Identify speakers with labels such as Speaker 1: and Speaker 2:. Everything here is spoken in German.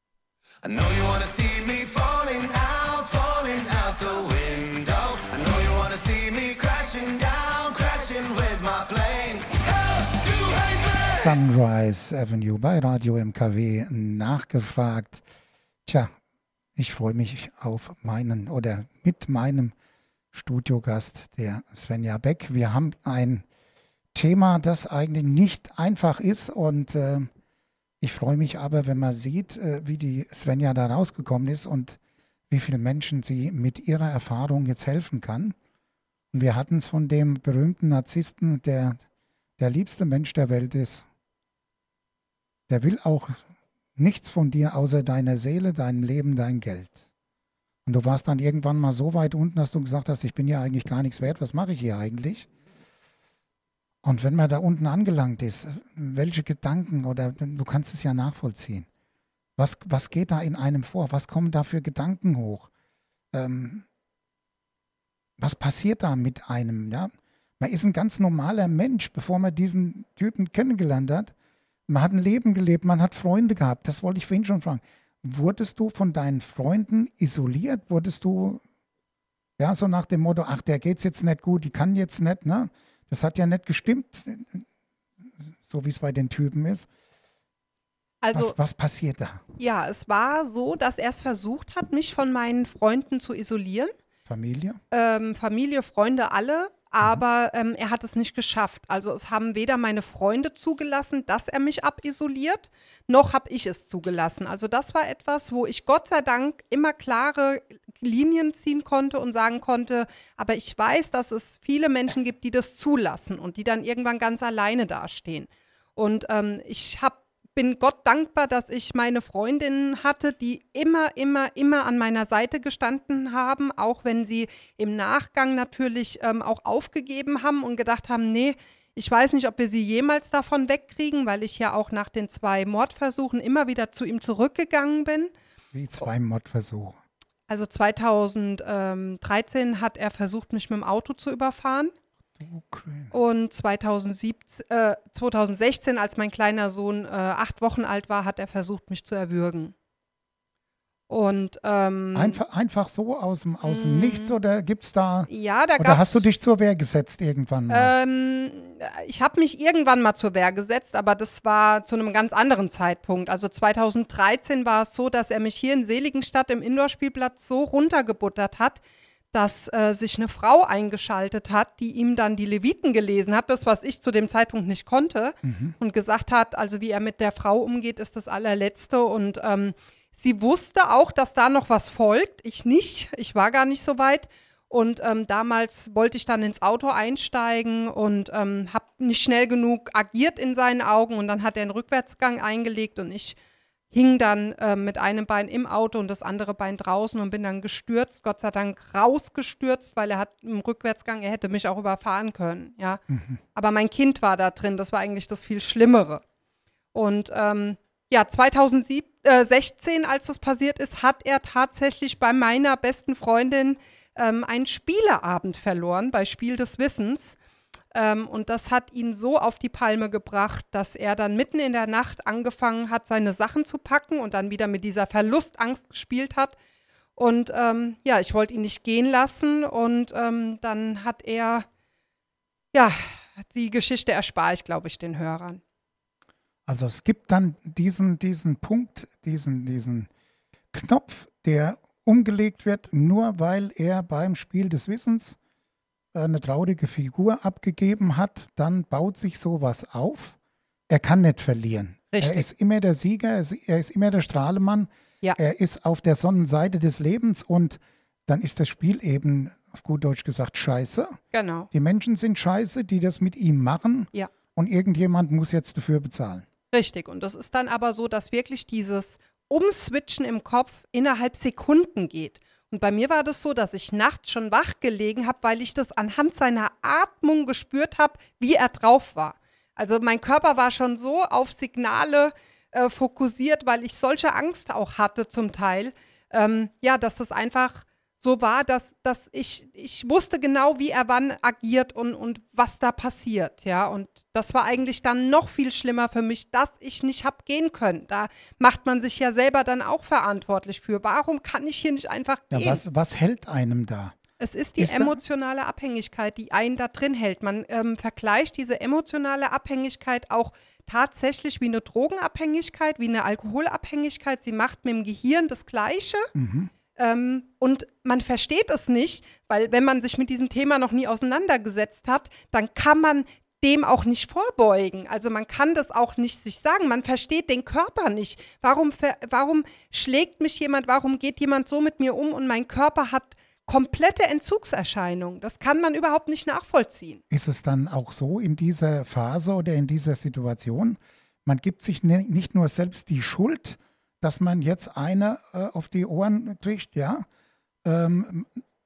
Speaker 1: I know you wanna see me falling out,
Speaker 2: Sunrise Avenue bei Radio MKW nachgefragt. Tja, ich freue mich auf meinen oder mit meinem Studiogast, der Svenja Beck. Wir haben ein Thema, das eigentlich nicht einfach ist und äh, ich freue mich aber, wenn man sieht, äh, wie die Svenja da rausgekommen ist und wie vielen Menschen sie mit ihrer Erfahrung jetzt helfen kann. Und wir hatten es von dem berühmten Narzissten, der der liebste Mensch der Welt ist. Der will auch nichts von dir außer deiner Seele, deinem Leben, dein Geld. Und du warst dann irgendwann mal so weit unten, dass du gesagt hast, ich bin ja eigentlich gar nichts wert, was mache ich hier eigentlich? Und wenn man da unten angelangt ist, welche Gedanken oder du kannst es ja nachvollziehen. Was, was geht da in einem vor? Was kommen da für Gedanken hoch? Ähm, was passiert da mit einem? Ja? Man ist ein ganz normaler Mensch, bevor man diesen Typen kennengelernt hat. Man hat ein Leben gelebt, man hat Freunde gehabt. Das wollte ich vorhin schon fragen. Wurdest du von deinen Freunden isoliert? Wurdest du, ja, so nach dem Motto, ach, der geht's jetzt nicht gut, die kann jetzt nicht, ne? Das hat ja nicht gestimmt, so wie es bei den Typen ist.
Speaker 3: Also
Speaker 2: was, was passiert da?
Speaker 3: ja, es war so, dass er es versucht hat, mich von meinen Freunden zu isolieren.
Speaker 2: Familie?
Speaker 3: ähm, Familie, Freunde, alle. Aber ähm, er hat es nicht geschafft. Also es haben weder meine Freunde zugelassen, dass er mich abisoliert, noch habe ich es zugelassen. Also das war etwas, wo ich Gott sei Dank immer klare Linien ziehen konnte und sagen konnte, aber ich weiß, dass es viele Menschen gibt, die das zulassen und die dann irgendwann ganz alleine dastehen. Und ähm, ich hab, bin Gott dankbar, dass ich meine Freundinnen hatte, die immer, immer, immer an meiner Seite gestanden haben, auch wenn sie im Nachgang natürlich ähm, auch aufgegeben haben und gedacht haben, nee, ich weiß nicht, ob wir sie jemals davon wegkriegen, weil ich ja auch nach den zwei Mordversuchen immer wieder zu ihm zurückgegangen bin.
Speaker 2: Wie zwei Mordversuche.
Speaker 3: Also 2013 hat er versucht, mich mit dem Auto zu überfahren. Und 2017, äh, 2016, als mein kleiner Sohn äh, acht Wochen alt war, hat er versucht, mich zu erwürgen. Und ähm,
Speaker 2: Einfach, einfach so aus dem, aus dem Nichts oder gibt es da,
Speaker 3: ja, da
Speaker 2: oder hast du dich zur Wehr gesetzt irgendwann mal?
Speaker 3: Ähm, ich habe mich irgendwann mal zur Wehr gesetzt, aber das war zu einem ganz anderen Zeitpunkt. Also 2013 war es so, dass er mich hier in Seligenstadt im Indoor-Spielplatz so runtergebuttert hat, dass äh, sich eine Frau eingeschaltet hat, die ihm dann die Leviten gelesen hat, das, was ich zu dem Zeitpunkt nicht konnte, und gesagt hat, also wie er mit der Frau umgeht, ist das allerletzte. Und ähm, sie wusste auch, dass da noch was folgt. Ich nicht. Ich war gar nicht so weit. Und ähm, damals wollte ich dann ins Auto einsteigen und ähm, habe nicht schnell genug agiert in seinen Augen. Und dann hat er einen Rückwärtsgang eingelegt und ich hing dann ähm, mit einem Bein im Auto und das andere Bein draußen und bin dann gestürzt, Gott sei Dank rausgestürzt, weil er hat im Rückwärtsgang, er hätte mich auch überfahren können, ja. Aber mein Kind war da drin, das war eigentlich das viel Schlimmere. Und ähm, ja, 2016, als das passiert ist, hat er tatsächlich bei meiner besten Freundin ähm, einen Spieleabend verloren, bei Spiel des Wissens. Ähm, und das hat ihn so auf die Palme gebracht, dass er dann mitten in der Nacht angefangen hat, seine Sachen zu packen und dann wieder mit dieser Verlustangst gespielt hat. Und ähm, ja, ich wollte ihn nicht gehen lassen. Und ähm, dann hat er, ja, die Geschichte erspare ich, glaube ich, den Hörern.
Speaker 2: Also es gibt dann diesen, diesen Punkt, diesen, diesen Knopf, der umgelegt wird, nur weil er beim Spiel des Wissens eine traurige Figur abgegeben hat, dann baut sich sowas auf. Er kann nicht verlieren.
Speaker 3: Richtig.
Speaker 2: Er ist immer der Sieger, er ist, er immer der Strahlemann.
Speaker 3: Ja.
Speaker 2: Er ist auf der Sonnenseite des Lebens und dann ist das Spiel eben, auf gut Deutsch gesagt, scheiße.
Speaker 3: Genau.
Speaker 2: Die Menschen sind scheiße, die das mit ihm machen
Speaker 3: Ja.
Speaker 2: und irgendjemand muss jetzt dafür bezahlen.
Speaker 3: Richtig. Und das ist dann aber so, dass wirklich dieses Umswitchen im Kopf innerhalb Sekunden geht. Und bei mir war das so, dass ich nachts schon wach gelegen habe, weil ich das anhand seiner Atmung gespürt habe, wie er drauf war. Also mein Körper war schon so auf Signale äh, fokussiert, weil ich solche Angst auch hatte zum Teil. Ähm, ja, dass das einfach so war, dass, dass ich, ich wusste genau, wie er wann agiert und, und was da passiert, ja. Und das war eigentlich dann noch viel schlimmer für mich, dass ich nicht hab gehen können. Da macht man sich ja selber dann auch verantwortlich für. Warum kann ich hier nicht einfach
Speaker 2: Ja,
Speaker 3: gehen?
Speaker 2: was, was hält einem da?
Speaker 3: Es ist die
Speaker 2: Ist
Speaker 3: emotionale Abhängigkeit, die einen da drin hält. Man ähm, vergleicht diese emotionale Abhängigkeit auch tatsächlich wie eine Drogenabhängigkeit, wie eine Alkoholabhängigkeit. Sie macht mit dem Gehirn das Gleiche. Ähm, und man versteht es nicht, weil wenn man sich mit diesem Thema noch nie auseinandergesetzt hat, dann kann man dem auch nicht vorbeugen. Also man kann das auch nicht sich sagen. Man versteht den Körper nicht. Warum, warum schlägt mich jemand, warum geht jemand so mit mir um und mein Körper hat komplette Entzugserscheinungen. Das kann man überhaupt nicht nachvollziehen.
Speaker 2: Ist es dann auch so in dieser Phase oder in dieser Situation, man gibt sich nicht nur selbst die Schuld, dass man jetzt eine äh, auf die Ohren kriegt, ja, ähm,